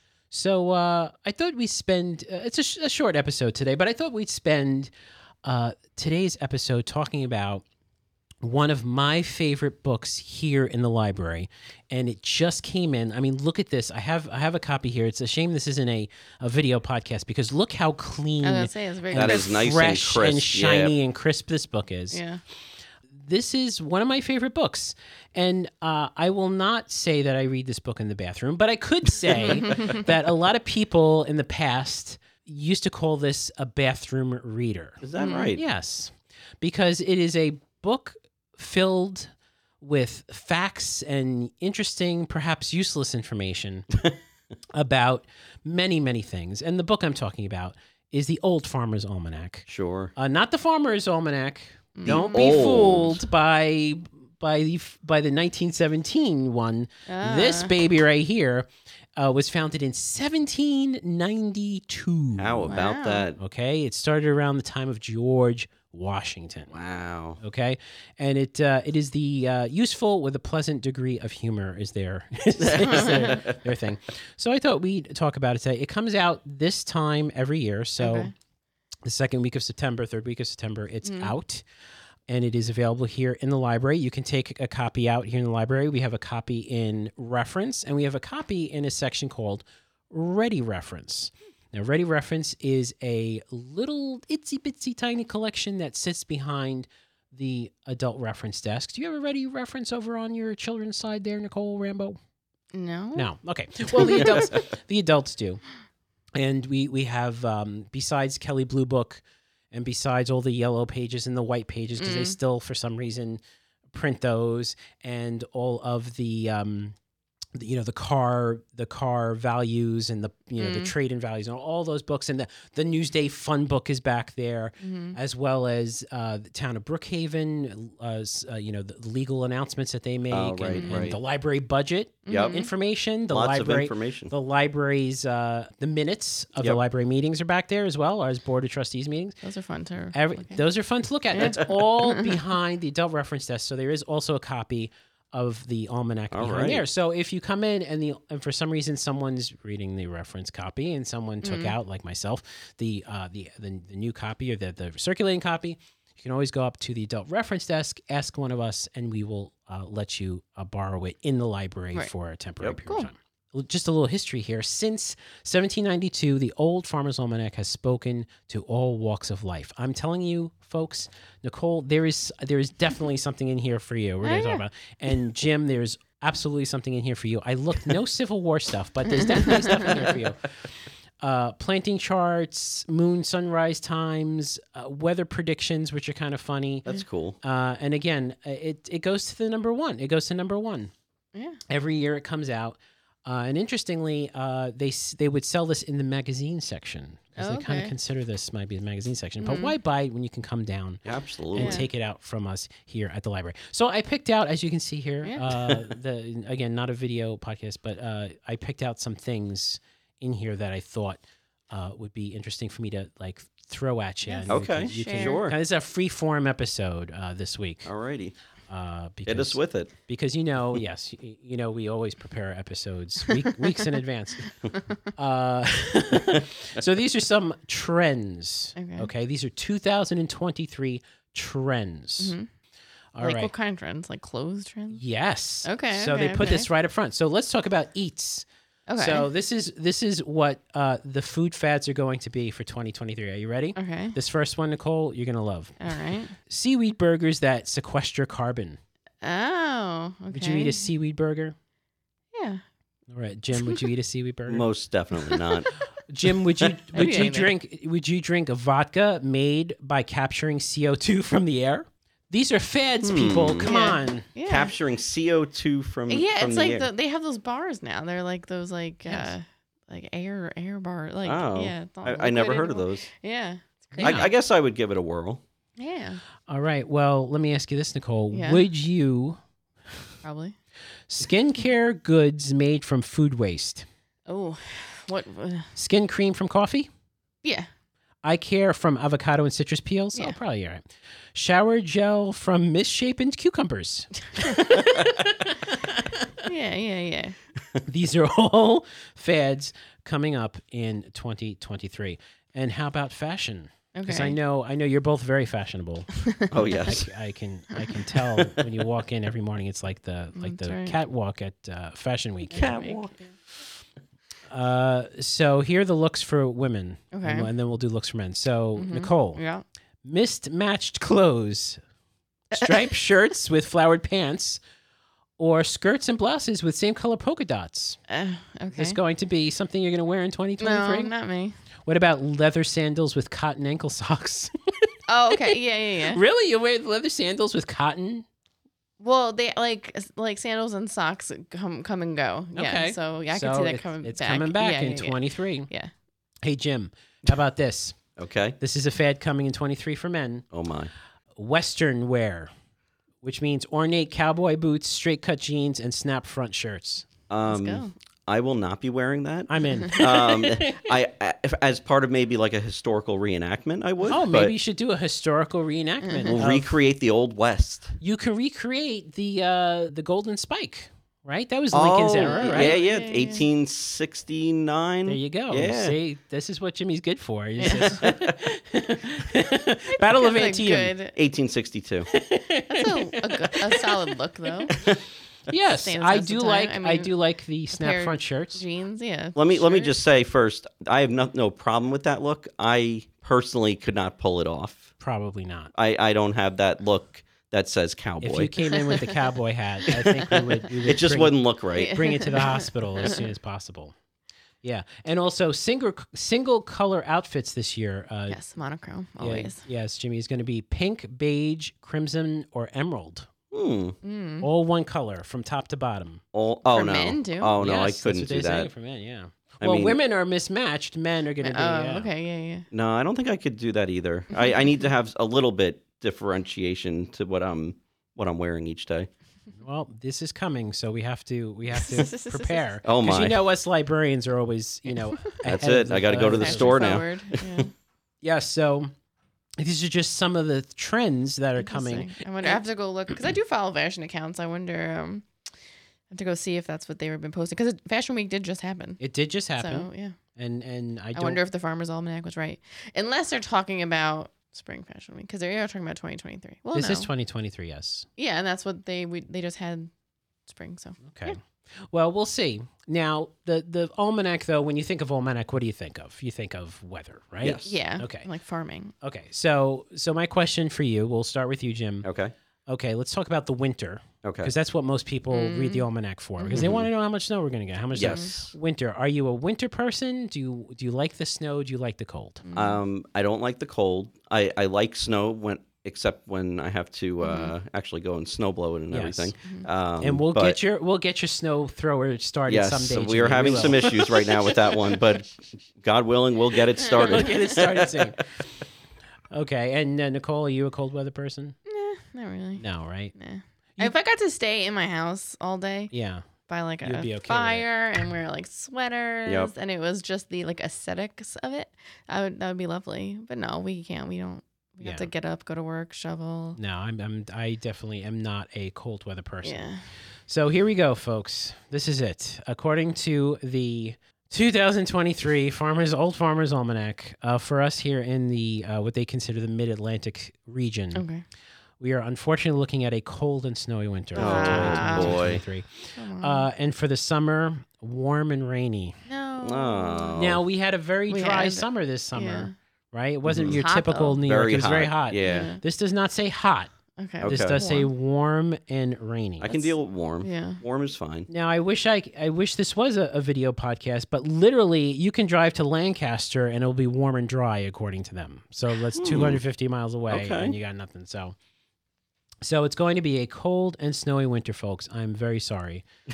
So uh, I thought we spend uh, it's a, sh- a short episode today, but I thought we'd spend uh, today's episode talking about one of my favorite books here in the library, and it just came in. I mean, look at this. I have I have a copy here. It's a shame this isn't a, a video podcast because look how clean I was gonna say it's Oh, very and That good. is nice and fresh and, crisp. Yeah. shiny and crisp this book is Yeah. this is one of my favorite books. And uh, I will not say that I read this book in the bathroom, but I could say that a lot of people in the past used to call this a bathroom reader. Is Mm-hmm. that right? Yes, because it is a book filled with facts and interesting, perhaps useless information about many, many things. And the book I'm talking about is The Old Farmer's Almanac. Sure. Uh, not the Farmer's Almanac. Mm-hmm. Don't be old. fooled by by the by the 1917 one. This Ah. baby right here uh, was founded in 1792. How about Oh, Wow. that? Okay, it started around the time of George Washington. Wow. Okay, and it uh, it is the uh, useful with a pleasant degree of humor is their is their, their thing. So I thought we'd talk about it today. It comes out this time every year, so Okay. the second week of September, third week of September, it's Mhm. out. And it is available here in the library. You can take a copy out here in the library. We have a copy in reference, and we have a copy in a section called Ready Reference. Now, Ready Reference is a little itsy bitsy tiny collection that sits behind the adult reference desk. Do you have a Ready Reference over on your children's side there, Nicole Rambo? No. No. Okay. Well, the adults, the adults do, and we we have um, besides Kelly Blue Book, and besides all the yellow pages and the white pages because they Mm. still for some reason print those, and all of the. Um, the- you know the car the car values and the you know the Mm. trade and values and all those books and the the newsday fun book is back there Mhm. as well as uh, the town of brookhaven uh, s- uh, you know the legal announcements that they make and- Oh, right, and right. the library budget Yep. Mhm. information. The Lots of library, information. the library's, uh, the minutes of the Yep. library meetings are back there as well as board of trustees meetings. Those are fun to. Every, look at. Those are fun to look at. Yeah. That's all behind the adult reference desk. So there is also a copy of the almanac All behind right. there. So if you come in and the and for some reason someone's reading the reference copy and someone took Mm. out like myself the uh, the, the the new copy or the the circulating copy. You can always go up to the adult reference desk, ask one of us, and we will uh, let you uh, borrow it in the library Right. for a temporary Yep. period Cool. of time. L- Just a little history here. Since 1792, the Old Farmer's Almanac has spoken to all walks of life. I'm telling you, folks, Nicole, there is there is definitely something in here for you. We're going Oh, to talk yeah. about, and Jim, there's absolutely something in here for you. I looked no Civil War stuff, but there's definitely stuff in here for you uh, planting charts, moon sunrise times, uh, weather predictions, which are kind of funny. That's cool. Uh, and again, uh, it, it goes to the number one. It goes to number one. Yeah. Every year it comes out. Uh, and interestingly, uh, they s- they would sell this in the magazine section because Oh, they kind of okay. consider this might be the magazine section. But Mhm. why buy it when you can come down Absolutely. and Yeah. take it out from us here at the library. So I picked out, as you can see here, Yeah. uh, the again not a video podcast, but uh, I picked out some things in here that I thought uh, would be interesting for me to like throw at you. Yeah. and you Okay. can- you can- Share. Sure. Now, this is a free form episode uh, this week. Alrighty. Uh, because, Hit us with it. because you know, yes, you, you know, we always prepare episodes week, weeks in advance. Uh, so these are some trends. Okay. okay? these are 2023 trends. Mhm. All like right. what kind of trends? Like clothes trends? Yes. Okay, So they okay, put this okay. right up front. So let's talk about eats. Okay. So this is this is what uh, the food fads are going to be for 2023. Are you ready? okay. This first one, Nicole, you're gonna love All right. seaweed burgers that sequester carbon. Oh. Okay. Would you eat a seaweed burger? Yeah. All right, Jim. Would you eat a seaweed burger? Most definitely not. Jim, would you I'd would eat you anything. drink would you drink a vodka made by capturing CO two from the air? These are fads, people. Hmm. Come Yeah. on. Yeah. Capturing CO2 from yeah. from it's the like air. the, they have those bars now. They're like those like Yes. uh like air air bar. Like oh, yeah. it's not I, I never liquid heard of anymore. those. Yeah. It's Yeah. great. I, I guess I would give it a whirl. yeah. All right. Well, let me ask you this, Nicole. Yeah. Would you Probably. Skincare goods made from food waste. Oh, what? uh, Skin cream from coffee. yeah. Eye care from avocado and citrus peels. Yeah. Oh, probably all right. Shower gel from misshapen cucumbers. yeah, yeah, yeah. These are all fads coming up in 2023. And how about fashion? Because Okay. I know I know you're both very fashionable. Oh I, yes. c- I can I can tell when you walk in every morning. It's like the like Mm, That's the right. catwalk at uh, Fashion Week. Yeah, make- Uh, so here are the looks for women, and Okay. we'll- and then we'll do looks for men. So Mhm. Nicole, Yeah. mismatched clothes, striped shirts with flowered pants, or skirts and blouses with same color polka dots. Uh, Is okay. this going to be something you're going to wear in 2023? no, not me. What about leather sandals with cotton ankle socks? Oh, okay. Yeah, yeah, yeah. really, you wear leather sandals with cotton? Well, they like like sandals and socks come come and go. Yeah. Okay. So yeah, I so can see that it's- coming It's back. coming back Yeah, in yeah, yeah. 23. Yeah. Hey Jim, how about this? Okay. This is a fad coming in 23 for men. Oh my. Western wear, which means ornate cowboy boots, straight cut jeans, and snap front shirts. Um, Let's go. I will not be wearing that. I'm in. um, I, I if, as part of maybe like a historical reenactment, I would. oh, but maybe you should do a historical reenactment. we'll of- recreate the old West. you can recreate the uh, the golden spike, right? That was Lincoln's oh, era, right? Yeah, Yeah, yeah, yeah. 1869. There you go. Yeah. See, this is what Jimmy's good for. He's just- Battle of That's a Antietam. good. 1862. That's a, a, go- a solid look though. Yes, Stands I test of do time. like I, I mean, do like the snap pair- front shirts. Jeans. Yeah. let me let me Sure. just say first, I have no, no problem with that look. I personally could not pull it off. Probably not. I, I don't have that look that says If cowboy. you came in with the cowboy hat, I think we would. We would Oh, It just bring- wouldn't look right. Yeah. bring it to the hospital as soon as possible. Yeah, and also single single color outfits this year. Uh, Yes, monochrome yeah, always. yes, Jimmy is going to be pink, beige, crimson, or emerald. Hmm. Mm. All one color from top to bottom. Oh, oh For no. men, too? Oh no, Yes, I couldn't that's what they do say that. for men. Yeah. I well, mean- women are mismatched. Men are going to be. uh, Oh, yeah. okay. Yeah, yeah. No, I don't think I could do that either. I, I need to have a little bit differentiation to what I'm what I'm wearing each day. Well, this is coming, so we have to we have to prepare. Oh 'Cause my. You know, us librarians are always you know. That's ahead of it. I gotta go to the curve. Fashion store now. forward, yeah. Yeah. So these are just some of the trends that are coming. Interesting. I wonder. I have to go look because I do follow fashion accounts. I wonder. Um, I have to go see if that's what they've been posting because Fashion Week did just happen. It did just happen, So yeah, and and I, I, don't. wonder if the Farmer's Almanac was right, unless they're talking about Spring Fashion Week because they are talking about 2023. Well, this no. is 2023. Yes. yeah, and that's what they we, they just had spring. So Okay. Well, we'll see. Now, the the almanac though, when you think of almanac, what do you think of? You think of weather, right? Yes. yeah, Okay. like farming. Okay. So, so my question for you, we'll start with you, Jim. Okay. Okay, let's talk about the winter Okay. because that's what most people read the almanac for because they Mhm. want to know how much snow we're going to get. How much snow- Yes. Winter. Are you a winter person? Do you do you like the snow? Do you like the cold? Mm. Um, I don't like the cold. I, I like snow when except when I have to uh, actually go and snow blow it and Mm-hmm. Yes. Mm-hmm. everything. Mhm. Um, and we'll but get your we'll get your snow thrower started yes, someday. we are Jimmy. having will. some issues right now with that one, but God willing, we'll get it started. we'll get it started soon. Okay, and uh, Nicole, are you a cold weather person? Nah, not really. No, right? Nah. If I got to stay in my house all day, Yeah, by like You'd a be okay with it. fire and wear like sweaters and it was just the like aesthetics of it i would that would be lovely but no we can't we don't we Yeah. have to get up go to work shovel no, I'm, I'm I definitely am not a cold weather person. yeah So here we go, folks. This is it. According to the 2023 Farmers Old Farmers Almanac, uh, for us here in the uh, what they consider the Mid Atlantic region, okay we are unfortunately looking at a cold and snowy winter. for Oh, Ah. 2023. Come on. Uh, and for the summer, warm and rainy. no Oh. Now we had a very We dry had- summer this summer, Yeah. right? It wasn't Mhm. your Hot, typical though. New York. very It was hot. very hot. Yeah. This does not say hot. okay, This Okay. does uh, say Warm. warm and rainy. I can deal with warm. yeah Warm is fine. Now I wish I I wish this was a, a video podcast, but literally you can drive to Lancaster and it'll be warm and dry according to them. So that's Hmm. 250 miles away Okay. and you got nothing. So so it's going to be a cold and snowy winter, folks. I'm very sorry.